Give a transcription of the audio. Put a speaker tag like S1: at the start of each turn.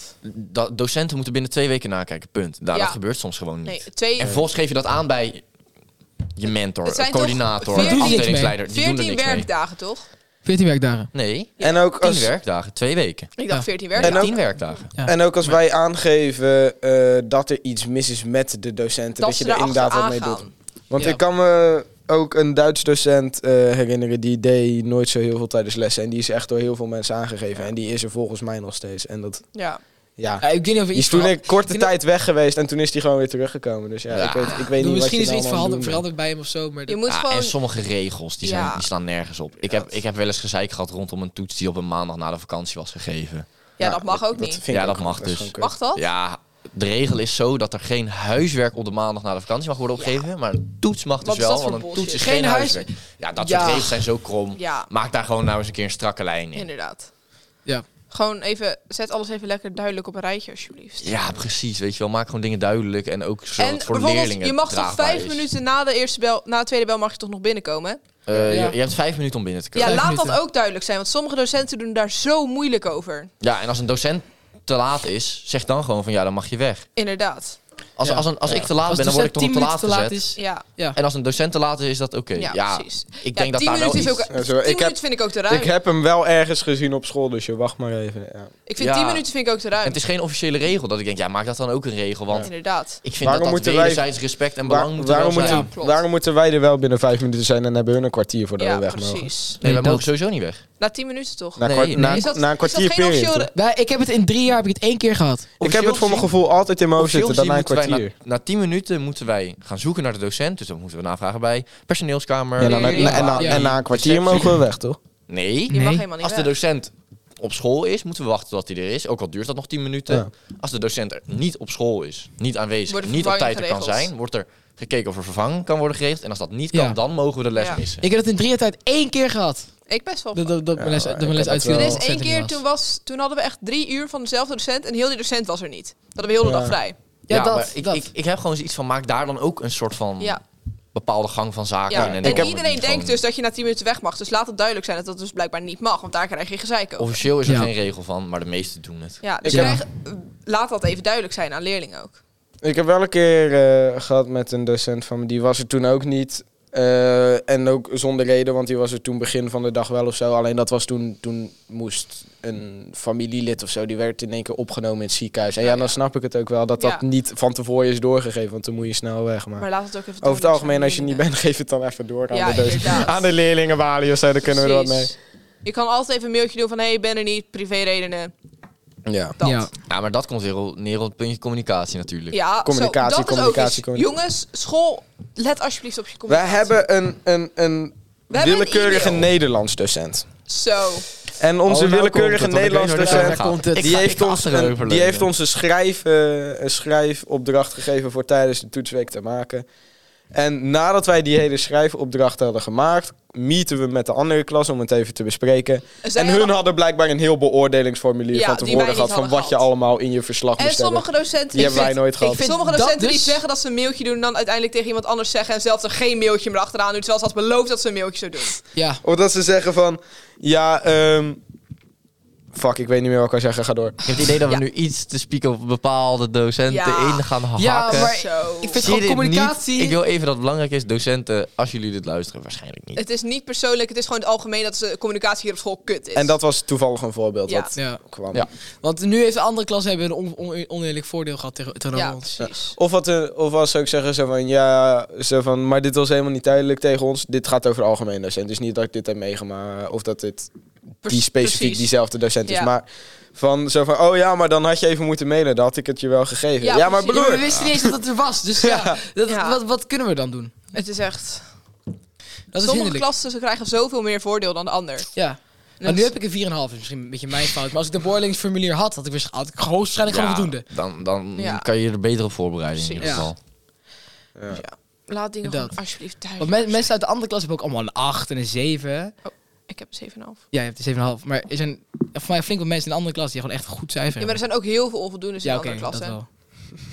S1: dat docenten moeten binnen twee weken nakijken. Punt. Nou,
S2: Ja.
S1: dat gebeurt soms gewoon niet.
S2: Nee, twee...
S1: En vervolgens geef je dat aan bij je mentor,
S2: Het zijn
S1: coördinator,
S2: toch veertien-
S1: afdelingsleider. Die doen er
S2: 14
S1: niks
S2: werkdagen, toch?
S3: 14 werkdagen.
S1: mee. Nee,
S4: En ook
S1: tien
S4: als,
S1: werkdagen, twee weken.
S2: Ik
S3: Ja.
S2: dacht 14
S4: En
S2: werkdagen.
S4: ook-
S1: Tien werkdagen.
S3: Ja.
S4: En ook als wij aangeven eh, dat er iets mis is met de docenten, dat,
S2: Dat
S4: je
S2: ze
S4: er inderdaad wat mee
S2: erachteraan
S4: doet. Want
S3: Ja.
S4: ik kan me ook een Duits docent eh, herinneren, die deed nooit zo heel veel tijdens lessen. En die is echt door heel veel mensen aangegeven. En die is er volgens mij nog steeds. En dat,
S2: Ja.
S4: ja.
S3: ik weet niet of er
S4: Die is
S3: iets
S4: toen
S3: verha-
S4: een korte
S3: ik denk
S4: tijd weg geweest en toen is die gewoon weer teruggekomen. Dus ja,
S1: Ja.
S4: ik weet, ik weet niet
S3: Misschien
S4: wat
S3: is
S4: je
S3: er iets
S4: nou allemaal
S3: veranderd,
S4: doen
S3: veranderd bij hem of zo. Maar
S2: Je
S3: dat-
S2: moet
S1: Ja,
S2: gewoon...
S1: Ah, En sommige regels die, zijn,
S2: Ja.
S1: die staan nergens op. Ik heb, ik heb wel eens gezeik gehad rondom een toets die op een maandag na de vakantie was gegeven.
S2: Ja,
S4: Ja,
S2: dat mag ook
S4: moet.
S2: niet.
S4: vind
S1: Ja,
S4: ik
S1: dat
S4: ook-
S1: mag
S4: is
S1: dus.
S4: gewoon kut.
S2: Mag dat?
S1: Ja, de regel is zo dat er geen huiswerk op de maandag na de vakantie mag worden opgegeven. Maar een toets mag
S2: Wat
S1: dus
S2: is dat
S1: wel,
S2: voor
S1: want een toets
S2: bullshit?
S1: is
S3: Geen
S1: geen
S3: huis-
S1: huiswerk. Ja, dat
S3: Ja.
S1: soort regels zijn zo krom.
S2: Ja,
S1: Maak daar gewoon nou eens een keer een strakke lijn in.
S2: inderdaad.
S3: Ja.
S2: Gewoon even, zet alles even lekker duidelijk op een rijtje, alsjeblieft.
S1: Ja, precies. Weet je wel, maak gewoon dingen duidelijk en ook zo
S2: En
S1: dat het voor
S2: bijvoorbeeld,
S1: leerlingen
S2: je mag toch
S1: draagbaar
S2: vijf
S1: is.
S2: minuten na de, eerste bel, na de tweede bel mag je toch nog binnenkomen? hè?
S1: Eh,
S3: Ja.
S1: je, je hebt vijf minuten om binnen te komen.
S2: Ja,
S3: Vijf
S2: laat dat
S3: minuten.
S2: ook duidelijk zijn, want sommige docenten doen daar zo moeilijk over.
S1: Ja. en als een docent te laat is, zeg dan gewoon van ja, dan mag je weg.
S2: Inderdaad.
S1: Als,
S4: Ja.
S1: als, een, als ik te laat
S3: Als
S1: ben,
S3: de
S1: dan word ik
S3: docent
S1: toch op
S3: 10
S1: te
S3: minuten
S1: laat
S3: te laat
S1: gezet.
S3: is.
S2: Ja,
S3: Ja.
S1: En als een docent te laat is, is dat oké.
S2: ja,
S1: Ja,
S2: precies.
S1: ik
S2: Ja,
S1: denk dat
S2: 10
S1: daar wel
S2: minuten is
S1: iets...
S2: ook...
S4: Ja, zo,
S2: 10
S4: ik, heb,
S2: minuten vind ik ook te ruim.
S4: ik heb hem wel ergens gezien op school, dus je wacht maar even. Ja.
S2: Ik vind
S1: Ja.
S2: 10 minuten vind ik ook te
S1: En
S2: ruim.
S1: het is geen officiële regel dat ik denk, ja, maak dat dan ook een regel. Want
S2: Inderdaad.
S1: ik vind
S4: Waarom
S1: dat dat
S4: moeten wij-
S1: wederzijds respect en belang
S4: Waar-
S1: moeten wel
S4: waarom
S1: zijn.
S3: moeten-
S1: Nee,
S2: Klopt.
S4: Waarom moeten wij er wel binnen vijf minuten zijn en hebben hun een kwartier voordat
S2: ja,
S4: we weg mogen?
S2: precies.
S3: Nee,
S1: wij
S3: dat-
S1: mogen sowieso niet weg.
S2: Na 10 minuten toch?
S4: Na,
S1: Nee,
S4: kwart-
S1: nee.
S4: na,
S2: Is dat-
S4: na een
S2: is dat
S4: kwartier
S2: geen
S4: period,
S2: officieel-
S4: toch?
S3: Wij- ik heb het in drie jaar heb ik het één keer gehad.
S4: Ik heb het voor mijn
S1: gezien-
S4: gevoel altijd in mijn hoofd
S1: officieel
S4: zitten, dan na een
S1: gezien
S4: kwartier.
S1: moeten wij Na, na 10 minuten moeten wij gaan zoeken naar de docent. Dus dan moeten we navragen bij personeelskamer.
S4: Ja, dan,
S3: Nee,
S4: en,
S3: ja,
S4: na,
S3: ja.
S4: en na een kwartier
S1: Receptie.
S4: mogen we weg, toch?
S1: Nee,
S2: Je mag
S3: Nee.
S2: helemaal niet
S1: Als de
S2: weg.
S1: docent op school is, moeten we wachten tot hij er is. Ook al duurt dat nog 10 minuten.
S4: Ja.
S1: Als de docent er niet op school is, niet aanwezig,
S2: Wordt er
S1: niet op tijd
S2: vervanging
S1: er kan
S2: geregeld.
S1: zijn, wordt er gekeken of er vervanging kan worden geregeld. En als dat niet kan,
S3: Ja.
S1: dan mogen we de les
S2: Ja.
S1: missen.
S3: Ik heb het in drie jaar tijd één keer gehad.
S2: Ik best wel.
S3: Dat, dat, dat mijn les,
S4: maar
S3: dat
S4: ik
S3: mijn les
S4: heb het
S3: uitviel.
S4: wel.
S2: Er
S4: dat
S2: is één keer, toen, was, toen hadden we echt drie uur van dezelfde docent en heel die docent was er niet. Dat hadden we heel de
S4: Ja.
S2: dag vrij.
S3: Ja, dat,
S1: maar ik,
S3: dat.
S1: Ik, ik heb gewoon zoiets van, maak daar dan ook een soort van
S2: Ja.
S1: bepaalde gang van zaken
S2: Ja.
S1: in.
S2: En,
S1: dan wordt
S2: iedereen
S1: het
S2: denkt
S1: gewoon-
S2: dus dat je na 10 minuten weg mag. Dus laat het duidelijk zijn dat dat dus blijkbaar niet mag, want daar krijg je gezeik over.
S1: Officieel is er
S3: Ja.
S1: geen regel van, maar de meesten doen het.
S2: Ja, dus
S4: Ik heb-
S2: krijg, laat dat even duidelijk zijn aan leerlingen ook.
S4: Ik heb wel een keer eh, gehad met een docent van me, die was er toen ook niet. Eh, en ook zonder reden, want die was er toen begin van de dag wel of zo. Alleen dat was toen, toen moest een familielid of zo, die werd in één keer opgenomen in het ziekenhuis. En ja,
S2: Ja,
S4: dan
S2: ja.
S4: snap ik het ook wel dat dat
S2: Ja.
S4: niet van tevoren is doorgegeven, want dan moet je snel weg. Maar,
S2: Maar laat het ook even
S4: over het
S2: duidelijk zijn
S4: algemeen,
S2: aan
S4: als je niet
S2: leerlingen.
S4: bent, geef het dan even door aan,
S2: Ja,
S4: de, docent.
S2: inderdaad.
S4: aan de leerlingenbalie of zo, dan kunnen we er wat
S2: Precies. Je kan altijd even een mailtje doen van, hé, hey, ik ben er niet, privéredenen,
S4: mee. Ja.
S2: dat.
S3: Ja.
S1: Ja, Nou, maar dat komt weer op- neer op het puntje communicatie natuurlijk.
S2: Ja,
S4: Communicatie,
S2: zo, dat
S4: communicatie,
S2: is ook iets.
S4: communicatie.
S2: Jongens, school, let alsjeblieft op je
S4: We
S2: communicatie.
S4: hebben een, een, een
S2: We hebben een
S4: willekeurige
S2: e-mail.
S4: Nederlands docent.
S2: Zo,
S4: En onze
S1: Oh, nou
S4: willekeurige
S1: komt eh, het, want ik
S4: Nederlands
S1: weet waar dit
S4: docent
S1: over gaat.
S3: komt het.
S1: Ik
S4: die,
S1: ga- ik
S4: heeft
S1: ga
S4: ons een,
S1: achteroverleunen.
S4: die heeft ons een, schrijf, eh, een schrijfopdracht gegeven voor tijdens de toetsweek te maken. En nadat wij die hele schrijfopdracht hadden gemaakt, meeten we met de andere klas om het even te bespreken.
S2: Zij
S4: en hun
S2: hadden-
S4: hadden blijkbaar een heel beoordelingsformulier
S2: Ja,
S4: van
S2: die
S4: tevoren
S2: wij niet
S4: gehad van
S2: hadden
S4: wat je
S2: gehad.
S4: allemaal in je verslag
S2: En
S4: moest hebben.
S2: sommige docenten...
S4: Die hebben wij nooit gehad.
S3: vind-
S2: Sommige
S3: dat
S2: docenten die
S3: dus-
S2: zeggen dat ze een mailtje doen... en dan uiteindelijk tegen iemand anders zeggen... en zelf er geen mailtje meer achteraan doen... terwijl ze had beloofd dat ze een mailtje zou doen.
S3: Ja.
S4: Of dat ze zeggen van, ja, ehm, fuck, ik weet niet meer wat ik kan zeggen, ga door.
S1: Ik heb het idee dat we
S2: Ja.
S1: nu iets te spieken op bepaalde docenten
S2: Ja.
S1: in gaan hakken.
S3: Ja, maar
S2: Zo.
S3: ik vind
S1: Zie
S3: gewoon
S1: je dit
S3: communicatie...
S1: niet? Ik wil even dat het belangrijk is, docenten, als jullie dit luisteren, waarschijnlijk niet.
S2: Het is niet persoonlijk, het is gewoon het algemeen... dat de communicatie hier op school kut is.
S4: En dat was toevallig een voorbeeld
S2: Ja.
S4: wat
S3: Ja.
S4: kwam.
S1: Ja.
S3: Want nu heeft de andere klas hebben een on- on- oneerlijk voordeel gehad tegen tegenover
S2: Ja,
S3: ons.
S2: precies.
S4: Of wat, eh, of als ze ook zeggen zo van ja, zo van, maar dit was helemaal niet duidelijk tegen ons. Dit gaat over algemeen docent. Dus niet dat ik dit heb meegemaakt of dat dit die
S2: Pers-
S4: specifiek
S2: precies.
S4: diezelfde docent is.
S2: Ja.
S4: Maar van zo van oh ja, maar dan had je even moeten mailen. Dan had ik het je wel gegeven.
S2: Ja,
S4: Ja, maar
S2: precies.
S3: Ja,
S4: broer.
S3: maar we wisten niet eens dat het er was. Dus ja, dat,
S2: Ja.
S3: Wat, wat kunnen we dan doen?
S2: Het is echt...
S3: Dat is
S2: sommige
S3: hinderlijk.
S2: klassen ze krijgen zoveel meer voordeel dan de ander.
S3: Ja.
S2: Dus-
S3: Maar nu heb ik een 4,5. is misschien een beetje mijn fout. Maar als ik de beoordelingsformulier had, had ik weer had ik gewoon waarschijnlijk gewoon voldoende.
S1: Dan, dan
S2: Ja.
S1: kan je er beter op voorbereiden in ieder
S3: Precies.
S1: geval.
S2: Laat dingen gewoon
S3: Dat.
S2: alsjeblieft
S3: Want
S2: duidelijk.
S3: men- mensen uit de andere klas hebben ook allemaal een 8 en een 7.
S2: Ik heb een 7,5.
S3: Ja, je hebt een 7,5. Maar er zijn voor mij flink wat mensen in de andere klas die gewoon echt een goed cijfer
S2: Ja, maar er
S3: hebben.
S2: zijn ook heel veel onvoldoendes in
S3: Ja,
S2: de
S3: oké,
S2: andere
S3: dat
S2: klassen.
S3: wel.